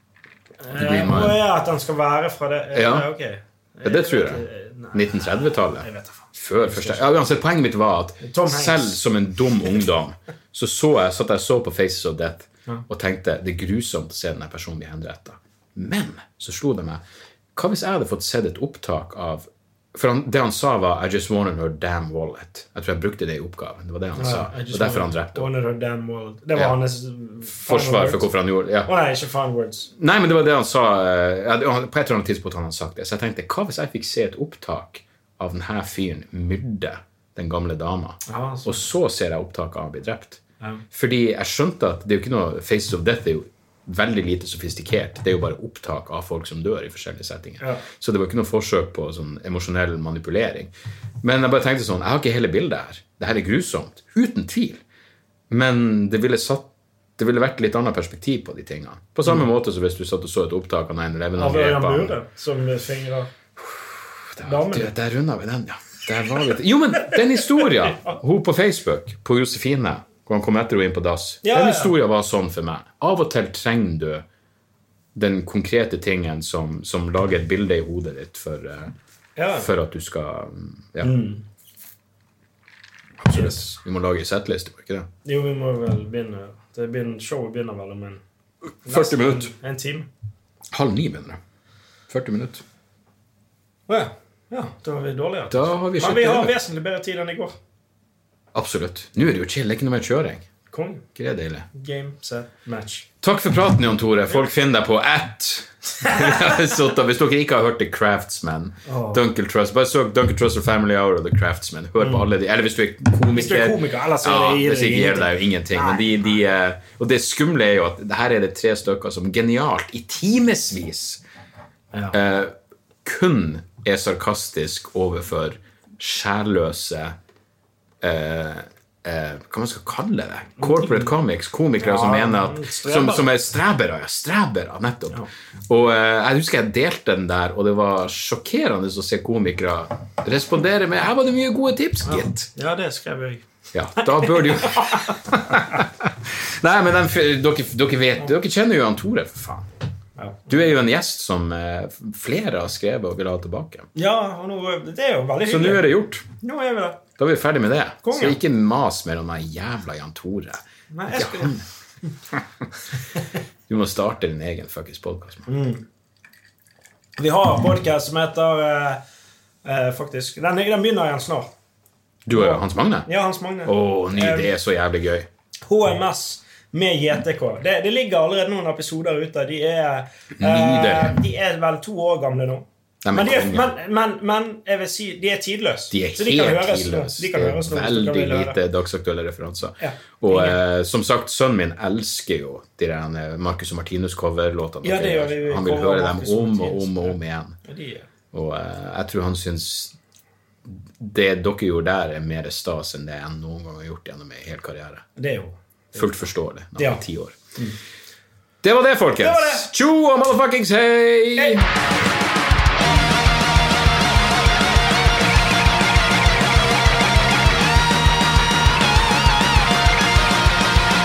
Eh, Mile. Å ja, at den skal være fra det eh, Ja. nei, ok. Eh, Ja, det tror jeg. Nei, jeg 1930-tallet? vet da faen. Før første ja, uansett, Poenget mitt var at Tom Hanks. selv som en dum ungdom så så jeg, satt jeg så på Faces of Death og tenkte det er grusomt å se denne personen bli henrettet. Men så slo det meg Hva hvis jeg hadde fått sett et opptak av For han, det han sa, var I just wanted her damn wallet. Jeg tror jeg brukte det i oppgaven. Det var det han sa. I just Og derfor han wanted- drepte henne. wanted her damn world. Det var Ja. hans eh, Forsvar for hvorfor han gjorde det. Ja. Å nei, ikke fan words. Nei, men det var det han sa eh, ja, det- han- På et eller annet tidspunkt hadde han sagt det. Så jeg tenkte, hva hvis jeg fikk se et opptak av denne fyren myrde den gamle dama, Ja, så- og så ser jeg opptaket av han blir drept? Ja. Fordi jeg skjønte at det er jo ikke noe Faces of Death er jo veldig lite sofistikert. Det er jo bare opptak av folk som dør i forskjellige settinger. Ja. Så det var ikke noe forsøk på sånn emosjonell manipulering. Men jeg bare tenkte sånn, jeg har ikke hele bildet her. Det her er grusomt. Uten tvil. Men det ville, satt, det ville vært litt annet perspektiv på de tingene. På samme måte som hvis du satt og så et opptak av 9-11 Mm. Av Ørjan angrepene. Bure, som fingrer Det var- Damen. det- Der runda vi den, ja. Der var vi jo, men den historien! Hun på Facebook, på Josefine, hvor han kom etter henne inn på dass, Ja, den ja. historien var sånn for meg. Av og til trenger du den konkrete tingen som, som lager et bilde i hodet ditt for, eh, Ja. Mm. for at du skal mm, Ja. Absolutt. Vi må lage en settliste, må vi ikke det? Jo, vi må vel begynne. Det begynner, showet begynner vel om en 40 minutter. En time. Halv ni, mener jeg. 40 minutter. Å ja. ja. Da var vi dårligere. Da har vi Men vi sjekket har det. vesentlig bedre tid enn i går. Absolutt. Nå er det jo chill. Det er ikke noe mer kjøring. Kong. Ikke det deilig? Game, set, match. Takk for praten, Jan Tore. Folk finner deg på at Så da, Hvis dere ikke har hørt The Craftsman, Dunkel Trust, bare søk Dunkel Trust og Family Hour og The Craftsman. Hør på alle de Eller hvis du er komiker. Mm. Hvis du er komiker, ellers så ja, gir det hvis ikke gir ingenting. det deg jo ingenting. Men de, de, eh, og det skumle er jo at her er det tre stykker som genialt, i timevis, Ja. eh, kun er sarkastisk overfor sjælløse eh, eh, hva man skal kalle det? Corporate comics, komikere som Ja, mener at streber. som, som er strebere. Ja, strebere, nettopp. Og eh, jeg husker jeg delte den der, og det var sjokkerende å se komikere respondere med 'Her var det mye gode tips, gitt'. ja, det skrev jeg. Ja, da bør du jo Nei, men den, dere, dere vet Dere kjenner jo han Tore, for faen. Ja. Du er jo en gjest som eh, flere har skrevet og vil ha tilbake. Ja, og nå, det er jo veldig Så nå hyggelig. er det gjort. Nå er vi der. Da er vi ferdig med det. Konge. Så ikke mas mer om den jævla Jan Tore. Nei, jeg skulle... Du må starte din egen fuckings podkast. Vi har en podcast som heter eh, eh, Faktisk den, den begynner igjen snart. Du og Hans Magne? Ja, Hans Magne. Å, ny, det er så jævlig gøy. HMS med JTK. Det, det ligger allerede noen episoder ute. De er, eh, Nydelig. de er vel to år gamle nå. Nei, Men, men de er, konge. men, men, men jeg vil si de er tidløse. De er Så de kan helt høres nå. tidløse. De Det kan er høres nå, hvis du kan veldig ville høre. lite dagsaktuelle referanser. Ja. Og eh, som sagt, sønnen min elsker jo de der eh, Marcus og Martinus-coverlåtene. Ja, dere det gjør gjør. vi. Vi Han vil coverer høre dem Marcus og om og Martinus. om og om igjen. Ja, de er- Og eh, jeg tror han syns det dere gjorde der, er mer stas enn det jeg noen gang har gjort gjennom min hel karriere. Det er jo Fullt forståelig. Når Ja. Mm. man er ti år. Det var Det det, var folkens. det. Tjo og motherfuckings hei! Hei!